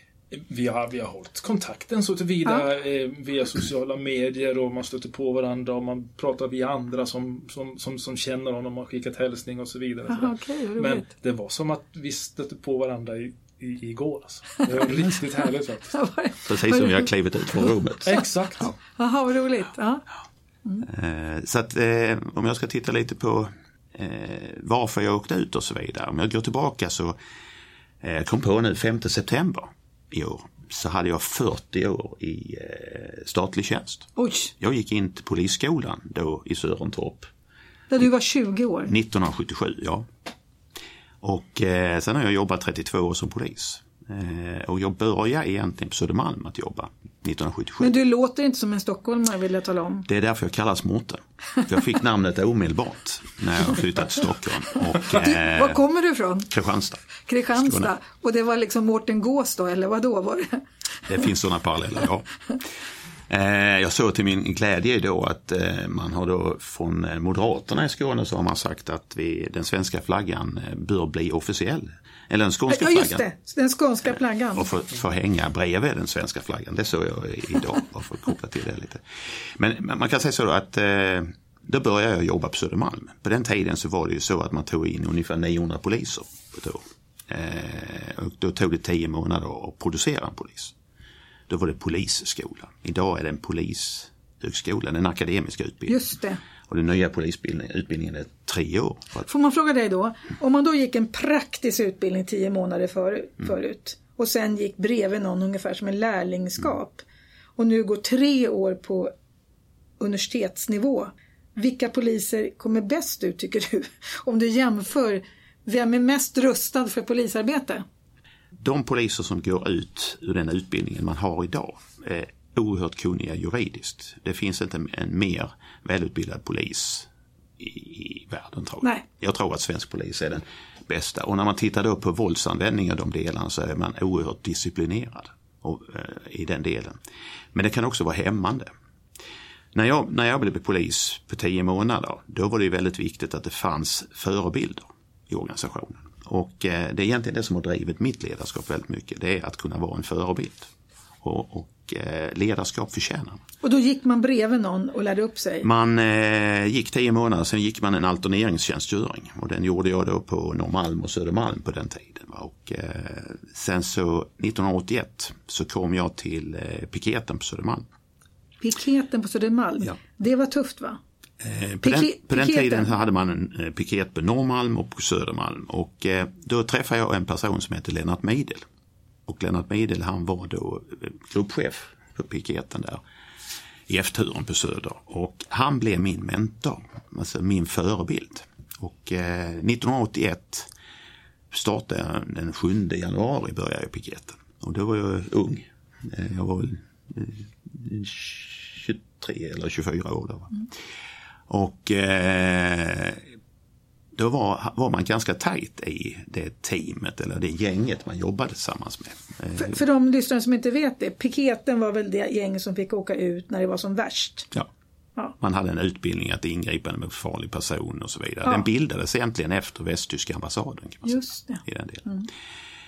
Vi har, vi har hållit kontakten så tillvida eh, via sociala medier och man stöter på varandra och man pratar via andra som, som, som, som känner honom och har skickat hälsning och så vidare. Aha, vad Men det var som att vi stötte på varandra i, i, igår. Alltså. Det var riktigt härligt faktiskt. Precis som jag klivit ut från rummet. Exakt. Jaha, vad roligt. Ja. Eh, Så att eh, om jag ska titta lite på eh, varför jag åkte ut och så vidare. Om jag går tillbaka så eh, kom på nu 5 september i år så hade jag 40 år i eh, statlig tjänst. Oj, Jag gick in till polisskolan då i Sörentorp där du var 20 år. 1977, ja. Och eh, sen har jag jobbat 32 år som polis. Eh, och jag började egentligen på Södermalm att jobba 1977. Men du låter inte som en stockholmare vill jag tala om. Det är därför jag kallas Mårten. Jag fick namnet omedelbart när jag flyttade till Stockholm. Och, Du, eh, var kommer du ifrån? Kristianstad. Kristianstad. Och det var liksom Mårten Gås då, eller vad då var det? Det finns sådana paralleller, ja. Eh, jag såg till min glädje då att eh, man har då från eh, Moderaterna i Skåne så har man sagt att vi, den svenska flaggan eh, bör bli officiell. Eller den skånska Ja, just flaggan. det. Den skånska flaggan. Och få, få hänga bredvid den svenska flaggan. Det såg jag idag, bara för att koppla till det lite. Men man kan säga så då att eh, då började jag jobba på Södermalm. På den tiden så var det ju så att man tog in ungefär 900 poliser på ett år. Eh, och då tog det 10 månader att producera en polis. Då var det polisskolan. Idag är det en polishögskola, en akademisk utbildning. Just det. Och den nya polisutbildningen är tre år. Får man fråga dig då, om man då gick en praktisk utbildning tio månader för, Mm. förut och sen gick bredvid någon ungefär som en lärlingskap och nu går tre år på universitetsnivå. Vilka poliser kommer bäst ut tycker du? Om du jämför, vem är mest rustad för polisarbete? de poliser som går ut ur den utbildningen man har idag är oerhört kunniga juridiskt. Det finns inte en mer välutbildad polis i, i världen tror jag. Nej. Jag tror att svensk polis är den bästa. Och när man tittar då på våldsanvändning och de delarna så är man oerhört disciplinerad och, eh, i den delen. Men det kan också vara hämmande. När jag, när jag blev polis på tio månader, då var det väldigt viktigt att det fanns förebilder i organisationen. Och eh, det är egentligen det som har drivit mitt ledarskap väldigt mycket. Det är att kunna vara en förebild. Och, och eh, ledarskap förtjänar. Och då gick man bredvid någon och lärde upp sig. Man eh, gick tio månader, sen gick man en alterneringstjänstgöring. Och den gjorde jag då på Norrmalm och Södermalm på den tiden. Och eh, sen så 1981 så kom jag till eh, piketen på Södermalm. Piketen på Södermalm, Ja. det var tufft va? Eh, På den, på den tiden så hade man en eh, piket på Norrmalm och på Södermalm. Och då träffade jag en person som heter Lennart Meidel. Och Lennart Meidel han var då eh, gruppchef på piketen där i F-turen på Söder. Och han blev min mentor, alltså min förebild. Och eh, 1981 startade jag den 7 januari började jag piketen. Och då var jag ung. Eh, Jag var väl eh, 23 eller 24 år då. va. Och eh, då var, var man ganska tajt i det teamet eller det gänget man jobbade tillsammans med. För, för de lyssnare som inte vet det, piketen var väl det gäng som fick åka ut när det var som värst? Ja. Ja. Man hade en utbildning att ingripa med farlig person och så vidare. Ja. Den bildades egentligen efter västtyska ambassaden. Kan man Just säga, det. i den delen.